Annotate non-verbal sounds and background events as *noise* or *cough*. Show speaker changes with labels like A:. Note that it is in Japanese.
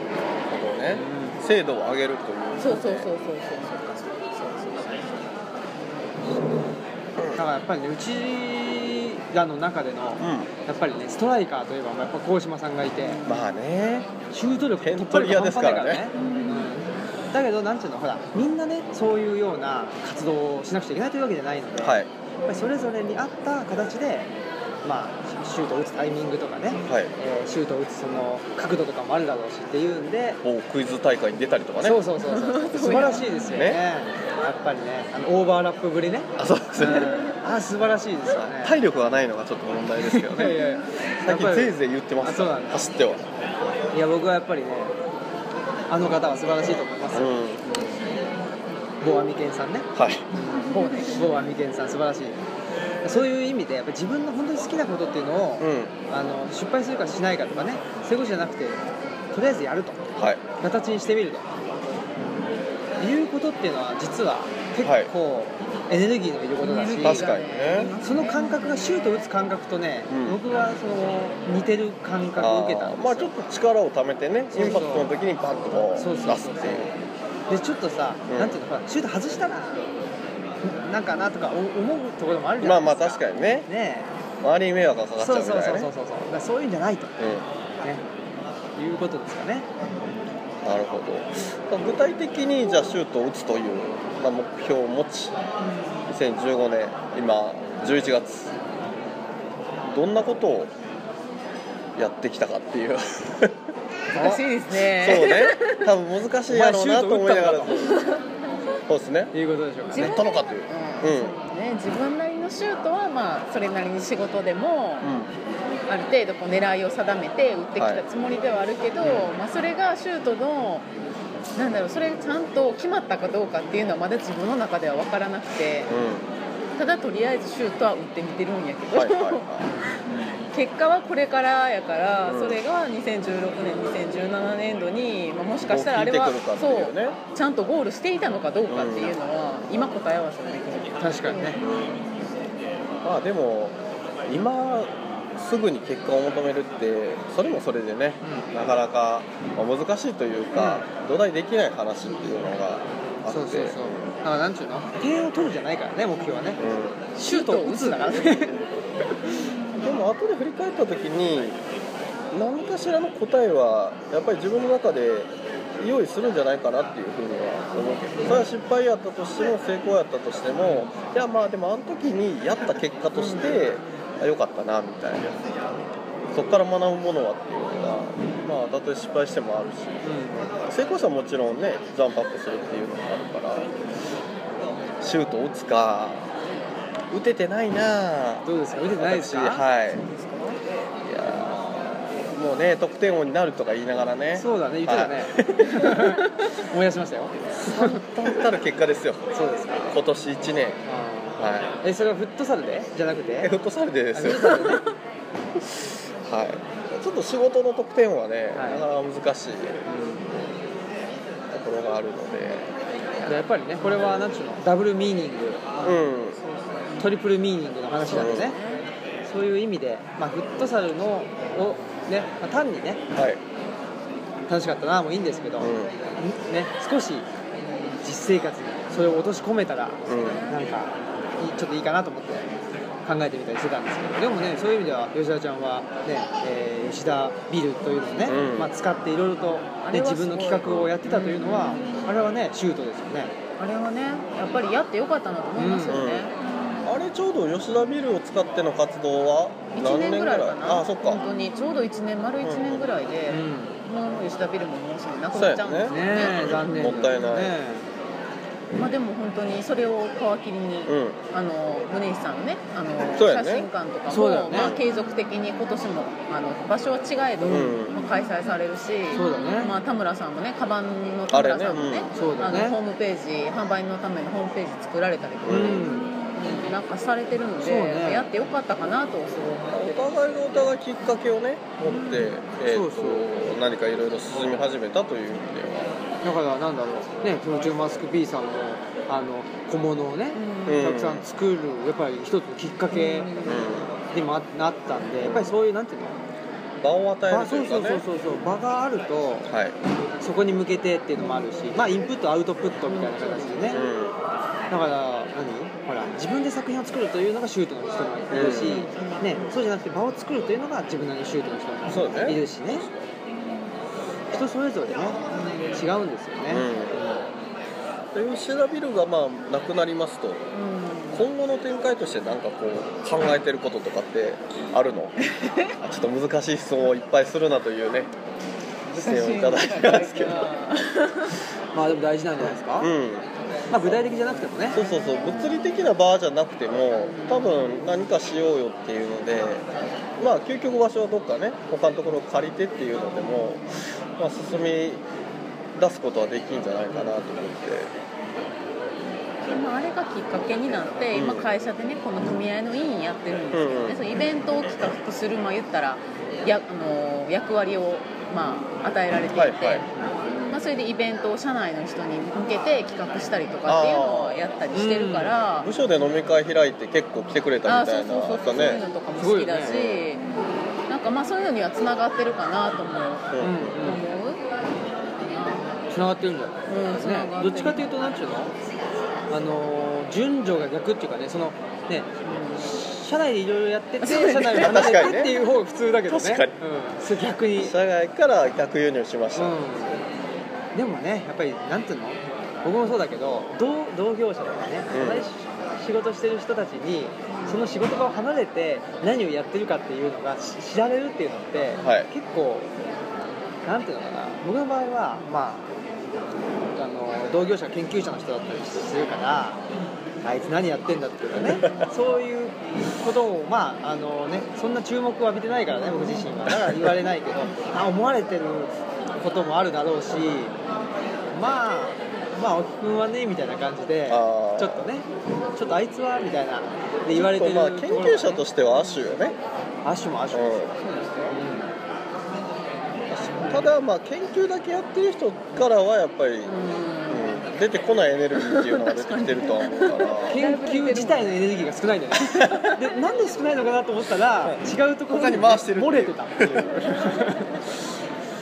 A: るほどね精度を上げるという
B: そうそうそうそうそう
C: だからやっぱりねうちらの中での、
A: うん
C: やっぱりねストライカーといえばやっぱ鴻島さんがいて
A: まあね
C: シュート力
A: 点
C: 突破
A: 取り屋
C: 力
A: です
C: 半端
A: か
C: ない
A: らね
C: うんだけどなんていうのほらみんなねそういうような活動をしなくちゃいけないというわけじゃないので、
A: はい
C: やっぱりそれぞれに合った形でまあシュートを打つタイミングとかね、
A: はい
C: えーシュートを打つその角度とかもあるだろうしっていうんで
A: もうクイズ大会に出たりとかね
C: そうそうそうそう素晴らしいですよ
A: *laughs*
C: ね
A: ね
C: やっぱりねあのオーバーラップぶりね
A: あそうですね、 *laughs*
C: うんあ素晴らしいですよね
A: 体力がないのがちょっと問題ですけど
C: *laughs* いやい
A: ね
C: やいや
A: 最近ぜいぜい言ってま
C: あ
A: す
C: そうなんだ
A: 走っては、
C: いや僕はやっぱりねあの方は素晴らしいと思いますよ
A: う
C: 某アミケンさんね
A: ん、はい
C: 某ね某アミケンさん素晴らしいそういう意味でやっぱり自分の本当に好きなことっていうのを、
A: う
C: あの失敗するかしないかとかねそういうことじゃなくてとりあえずやると
A: んはい
C: 形にしてみるということっていうのは実は結構エネルギーのいることだし、
A: 確かにね
C: その感覚がシュート打つ感覚とね、
A: うん
C: 僕はその似てる感覚を受けたん
A: あ
C: で
A: ー
C: すよ
A: まあちょっと力をためてねイ
C: そうそう
A: ンパクトの時にパッとこ
C: そう
A: う
C: そう
A: 出
C: そ
A: す
C: う
A: っていう
C: でちょっとさ、
A: うん
C: なんていうのほらシュート外したらなんかなとか思うところもあるじゃ
A: ま
C: な
A: あ
C: い
A: ま
C: で
A: あ
C: すか
A: 確かにね
C: ね
A: 周りに迷惑がかか
C: え
A: っちゃうみ
C: そうそう
A: たい
C: そ
A: な
C: う
A: ね
C: そうそうそうだからそういうんじゃないと、ね、いうことですかね
A: うんなるほど具体的にじゃあシュートを打つという、まあ、目標を持ち2015年今11月どんなことをやってきたかっていうそう
B: 難しいですね
A: ね多分難しいやろうなと思いながら
C: お
A: そ
C: 前
A: う
C: シ
A: ですね
C: いうことでしょうか
A: や
C: ね
A: ったのかという
B: うんそうね、自分なりのシュートは、まあ、それなりに仕事でも、
A: う
B: ある程度こう狙いを定めて打ってきたつもりではあるけど、まあ、それがシュートのなんだろうそれがちゃんと決まったかどうかっていうのはまだ自分の中では分からなくて
A: んうん
B: ただとりあえずシュートは打ってみてるんやけど、
A: はいはいは
B: *laughs* 結果はこれからやから、
A: うん
B: それが2016年2017年度に、まあ、もしかしたらあれは
A: どう効いてくるかっていうね
B: そうちゃんとゴールしていたのかどうかっていうのは、今答え合わせはできない。
C: 確かにね
A: いまあでも今すぐに結果を求めるってそれもそれでね、なかなか、まあ難しいというか、土台できない話っていうのがあって
C: そうそうそうだからなんちゅうの点を取るじゃないからね目標はね
A: う
C: シュートを打つだからね
A: んでも後で振り返った時に何かしらの答えはやっぱり自分の中で用意するんじゃないかなっていうふうには思うけどそれは失敗やったとしても成功やったとしてもいやまあでもあの時にやった結果としてあ良かったなみたいなそこから学ぶものはっていうのがまあたとえ失敗してもあるし成功者はもちろんねジャンプアップするっていうのもあるからシュートを打つか打ててないなぁ
C: どうですか打ててないですか
A: 私はいいやーもうね得点王になるとか言いながらね
C: そうだね言ってたね
A: *laughs*
C: 思い出しましたよ
A: だったら結果ですよ
C: そうですか
A: 今年1年
C: あ
A: は
C: ーえそれはフットサルでじゃなく
A: いえ
C: て
A: フットサルでですよ
C: あフットサルでね
A: はいちょっと仕事の得点王はね、
C: はい
A: なかなか難しいところがあるので
C: でやっぱりねこれはなんちゅうのダブルミーニング
A: うん
C: トリプルミーニングの話なんでねそういう意味で、まあ、フットサルのを、ねまあ単にね
A: はい、
C: 楽しかったなもういいんですけど、
A: うん
C: ね、少し実生活にそれを落とし込めたら、
A: うん
C: なんかいいちょっといいかなと思って考えてみたりしてたんですけどでもねそういう意味では吉田ちゃんは、ねえー吉田ビルというのをね、
A: うん
C: まあ、使っていろいろと
B: あ、
C: ね、
B: れは
C: 自
B: すご
C: 分の
B: い
C: 企画をやってたというのは、あれはねシュートですよね
B: あれはねやっぱりやってよかったなと思いますよね、
A: あれちょうど吉田ビルを使っての活動は
B: 一
A: 何
B: 1
A: 年
B: 年
A: ぐ
B: ぐ
A: ら
B: ら
A: い
B: いかな
A: あそっか
B: 本当にちょうど1年丸1年ぐらいで、もう吉田ビルももうすぐなくなっちゃうんです
A: そう
C: ね
B: よね
C: え残念
A: もったいない
C: ね
B: まあ、でも本当にそれを皮切りに、
A: うん
B: あの宗石さんのねあの
A: そうやね
B: 写真館とか
C: そ
B: も、
C: うだよね
B: まあ、継続的に今年もあの場所は違えど、
A: うん
B: まあ開催されるし
C: そうだね
B: まあ、田村さんもねカバンの田村さんもね
A: あれねうん
C: そうだ
B: あ
C: ね
B: のホームページ販売のためのホームページ作られたりとか
C: うん
B: ね、うんなんかされてるの
C: そ
B: で、
C: うね
B: やってよかったかなとすごい思って
A: お互いがお互いきっかけをね持って、えー
C: そ
A: と
C: うそう
A: 何かいろいろ進み始めたという意味では、
C: だからなんだろうねプロチューマスク B さんもあの小物をね、
B: うん
A: うん
C: たくさん作るやっぱり一つのきっかけにもあなったんでやっぱりそういうなんていうの
A: うん、場を与え
C: 場
A: ると
C: そ
A: いううか
C: そう
A: ね
C: そうそうそう場があると
A: はい、
C: そこに向けてっていうのもあるしまあインプットアウトプットみたいな形でね、
A: う
C: だから何ほら自分で作品を作るというのがシュートの人もいるし、ね、そうじゃなくて場を作るというのが自分なりのシュートの人
A: そう
C: も
A: ね
C: いるしね人それぞれね違うんですよね、
A: んで吉田ビルがまあなくなりますと今後の展開としてなんかこう考えてることとかってあ
C: *laughs*
A: るのあちょっと難しい質問をいっぱいするなというね視線をいただいてますけど
C: まあでも大事なんじゃないですか、
A: うん
C: まあ、具体的じゃなくてもね
A: そうそうそう物理的なバーじゃなくても多分何かしようよっていうのでまあ究極場所はどっかね他のところ借りてっていうのでも、まあ、進み出すことはできんじゃないかなと思って。
B: 今あれがきっかけになって、
A: うん
B: 今会社でねこの組合の委員やってるんですけどね、
A: うん
B: そのイベントを企画するまあ言ったらやあのー役割をまあ与えられていて、
A: はいはい
B: まあ、それでイベントを社内の人に向けて企画したりとかっていうのをやったりしてるから。
A: 部署で飲み会開いて結構来てくれた
B: あ
A: みたいな
B: そうそうそうそういうのとかも好きだし、
C: すごい
B: なんかまあそういうのにはつながってるかなと思う、
A: う
C: うん
A: ん
C: うん
B: 思う
C: つながってるんじゃない
B: うんつながって
C: ね
B: る
C: どっちかというとなんちゅうのあのー順序が逆っていうかねそのね社内でいろいろやってて
B: そうね
C: 社内を離れ
A: 確かに
C: て
A: ね
C: っていう方が普通だけどね
A: 確かに
C: うん、それ逆に
A: 社外から逆輸入しました、
C: うん、でもねやっぱりなんつうの僕もそうだけど同同業者とかね、
A: うん
C: 同じ仕事してる人たちにその仕事場を離れて何をやってるかっていうのがし知られるっていうのって、
A: はい
C: 結構なんていうのかな僕の場合はまああの同業者研究者の人だったりするからあいつ何やってんだっていうか
A: *laughs*
C: ねそういうことをまああのねそんな注目を浴びてないからね僕自身はだから言われないけどあ思われてることもあるだろうしまあまあ青木君はねみたいな感じでち
A: あー
C: ょっとねちょっとあいつはみたいなで言われてる
A: まあ研究者と
C: して
A: しては亜種よね
C: アッシュもアッシュもそうですよ
A: ただまあ研究だけやってる人からはやっぱり、
B: う
A: うん
B: ん
A: 出てこないエネルギーっていうのが出てきてるとは思うから
C: 研究自体のエネルギーが少ないんだよ
A: *laughs*
C: ねでなんで少ないのかなと思ったら違うところ
A: 他に回してるっていう
C: 漏れてたっていう *laughs*